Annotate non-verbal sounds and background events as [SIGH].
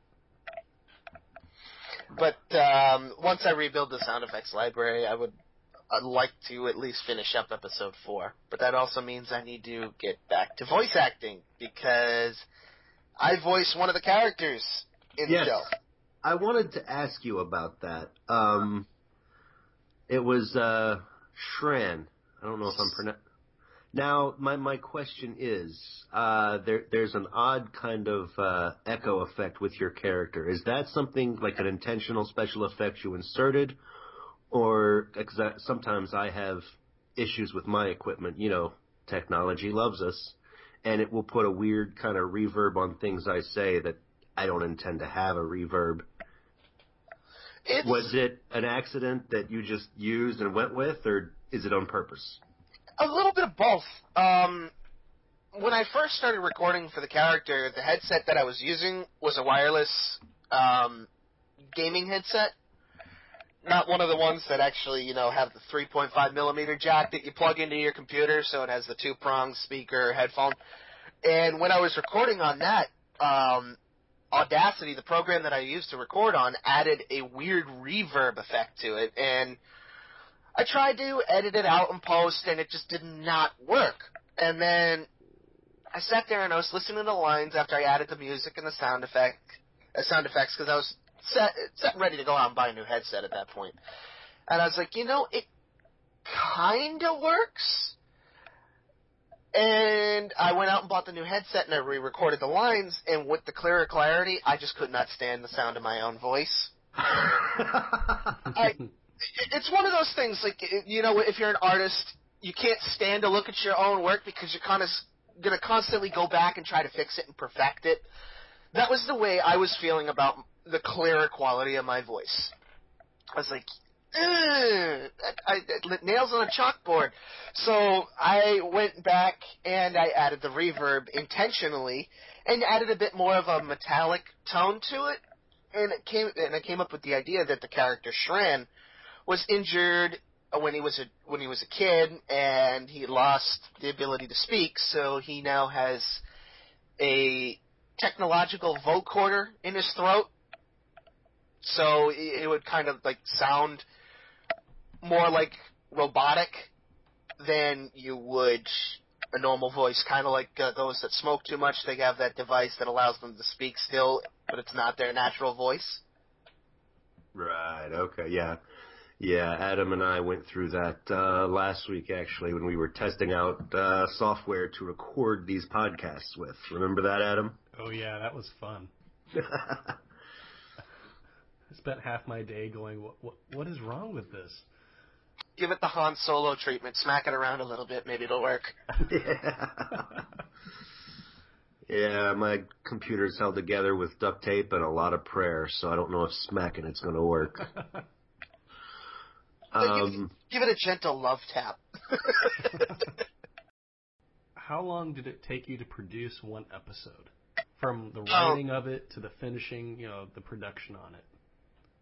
But um, once I rebuild the sound effects library, I would I'd like to at least finish up episode four. But that also means I need to get back to voice acting because I voice one of the characters in Yes. the show. I wanted to ask you about that. Um, it was uh, Shran. I don't know if I'm pronouncing. Now, my my question is, uh, there there's an odd kind of uh, echo effect with your character. Is that something like an intentional special effect you inserted, or cause sometimes I have issues with my equipment. You know, technology loves us, and it will put a weird kind of reverb on things I say that I don't intend to have a reverb. It's, Was it an accident that you just used and went with, or is it on purpose? A little bit of both. Um, when I first started recording for the character, the headset that I was using was a wireless um, gaming headset. Not one of the ones that actually, you know, have the 3.5 millimeter jack that you plug into your computer, so it has the two prong speaker headphone. And when I was recording on that, um, Audacity, the program that I used to record on, added a weird reverb effect to it, and I tried to edit it out in post, and it just did not work. And then I sat there and I was listening to the lines after I added the music and the sound effect, uh, sound effects, because I was set, set ready to go out and buy a new headset at that point. And I was like, you know, it kind of works. And I went out and bought the new headset and I re-recorded the lines, and with the clearer clarity, I just could not stand the sound of my own voice. It- it's one of those things like you know if you're an artist you can't stand to look at your own work because you're kind of going to constantly go back and try to fix it and perfect it that was the way i was feeling about the clearer quality of my voice i was like "Ugh, Eh, I, I, nails on a chalkboard. So i went back and i added the reverb intentionally and added a bit more of a metallic tone to it. And it came and i came up with the idea that the character shran was injured when he was a when he was a kid and he lost the ability to speak. So he now has a technological vocoder in his throat. So it would kind of like sound more like robotic than you would a normal voice kind of like uh, those that smoke too much they have that device that allows them to speak still but it's not their natural voice Right. Okay. Yeah. Yeah, Adam and I went through that uh, last week actually when we were testing out uh, software to record these podcasts with. Remember that, Adam? Oh yeah, that was fun. [LAUGHS] I spent half my day going, what, what, what is wrong with this? Give it the Han Solo treatment. Smack it around a little bit. Maybe it'll work. [LAUGHS] yeah. yeah, my computer's held together with duct tape and a lot of prayer, so I don't know if smacking it's going to work. [LAUGHS] um, give, give it a gentle love tap. [LAUGHS] How long did it take you to produce one episode? From the writing of it to the finishing, you know, the production on it.